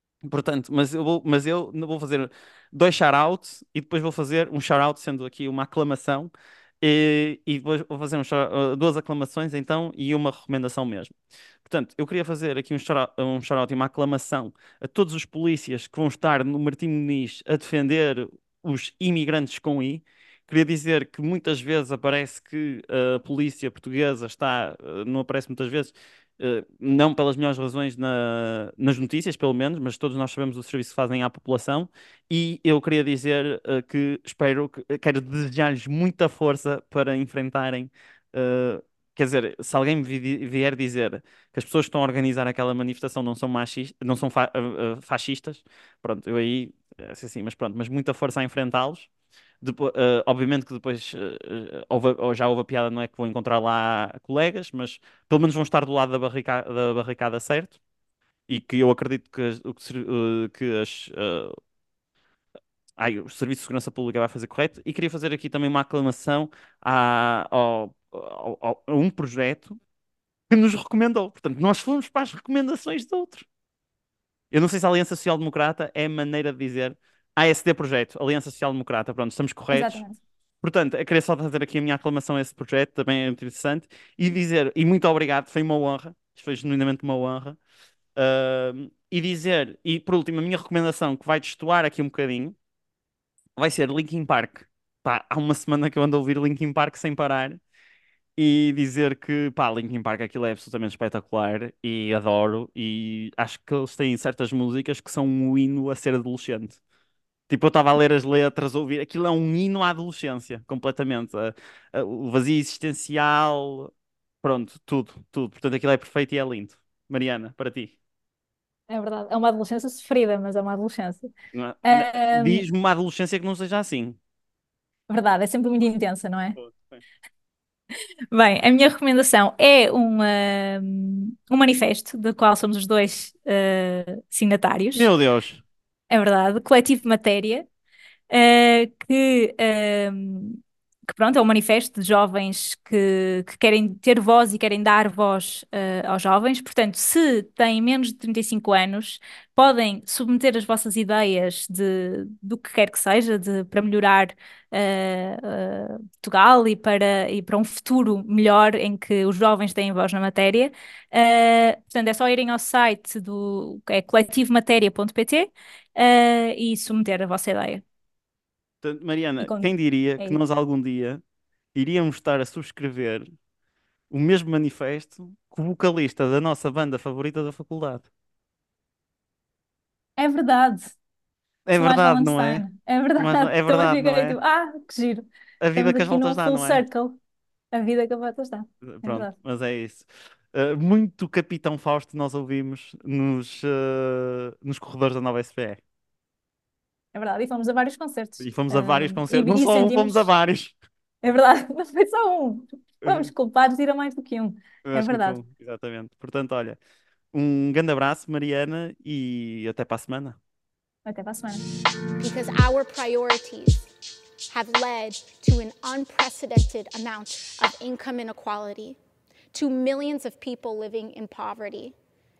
Portanto, mas eu vou, mas eu vou fazer dois shout-outs e depois vou fazer um shout-out, sendo aqui uma aclamação, e, e depois vou fazer um duas aclamações então e uma recomendação mesmo. Portanto, eu queria fazer aqui um shout-out um shout e uma aclamação a todos os polícias que vão estar no Martim Muniz a defender os imigrantes com I Queria dizer que muitas vezes aparece que a polícia portuguesa está, eh, não aparece muitas vezes, eh, não pelas melhores razões na, nas notícias, pelo menos, mas todos nós sabemos o serviço que fazem à população. E eu queria dizer que espero, que, quero desejar-lhes muita força para enfrentarem. Quer dizer, se alguém vier dizer que as pessoas que estão a organizar aquela manifestação não são, machistas, não são fa fascistas, pronto, eu aí, assim, mas pronto, mas muita força a enfrentá-los. Depois, uh, obviamente que depois uh, houve, ou já houve a piada, não é que vão encontrar lá colegas, mas pelo menos vão estar do lado da barricada, da barricada certo. E que eu acredito que, que as, ai, o Serviço de Segurança Pública vai fazer correto. E queria fazer aqui também uma aclamação a, a um projeto que nos recomendou. Portanto, nós fomos para as recomendações de outro. Eu não sei se a Aliança Social Democrata é maneira de dizer ASD Projeto, Aliança Social Democrata, pronto, estamos corretos. Exatamente. Portanto, eu queria só fazer aqui a minha aclamação a esse projeto, também é interessante, e dizer, e muito obrigado, foi uma honra, foi genuinamente uma honra, uh, e dizer, e por último, a minha recomendação, que vai destoar aqui um bocadinho, vai ser Linkin Park. Pá, há uma semana que eu ando a ouvir Linkin Park sem parar, e dizer que, pá, Linkin Park aquilo é absolutamente espetacular, e adoro, e acho que eles têm certas músicas que são um hino a ser adolescente. Tipo, eu estava a ler as letras, a ouvir. Aquilo é um hino à adolescência, completamente. o vazio existencial, pronto, tudo, tudo. Portanto, aquilo é perfeito e é lindo. Mariana, para ti. É verdade, é uma adolescência sofrida, mas é uma adolescência. É? Diz-me uma adolescência que não seja assim. Verdade, é sempre muito intensa, não é? Bem, a minha recomendação é um, um manifesto do qual somos os dois uh, signatários. Meu Deus! É verdade, Coletivo Matéria, uh, que, uh, que pronto, é um manifesto de jovens que, que querem ter voz e querem dar voz uh, aos jovens. Portanto, se têm menos de 35 anos, podem submeter as vossas ideias de, do que quer que seja, de, para melhorar uh, uh, Portugal e para, e para um futuro melhor em que os jovens têm voz na matéria. portanto, é só irem ao site do é coletivomatéria.pt e submeter a vossa ideia. Portanto, Mariana, com... quem diria é que nós algum dia iríamos estar a subscrever o mesmo manifesto que o vocalista da nossa banda favorita da faculdade? É verdade. É verdade, não é? É verdade. Mas, é verdade, não é? Tipo, ah, que giro. A vida Estamos que as voltas dá, não é? Circle. A vida que as voltas dá. É Pronto, é mas é isso. Uh, muito Capitão Fausto nós ouvimos nos, uh, nos corredores da nova SPE. É verdade, e fomos a vários concertos. E fomos a vários concertos, não só um, fomos a vários. É verdade, não foi só um. Fomos culpados de ir a mais do que um. É verdade. Um, exatamente. Portanto, olha, um grande abraço, Mariana, e até para a semana. Até para a semana. Because our priorities have led to an unprecedented amount of income inequality, to millions of people living in poverty,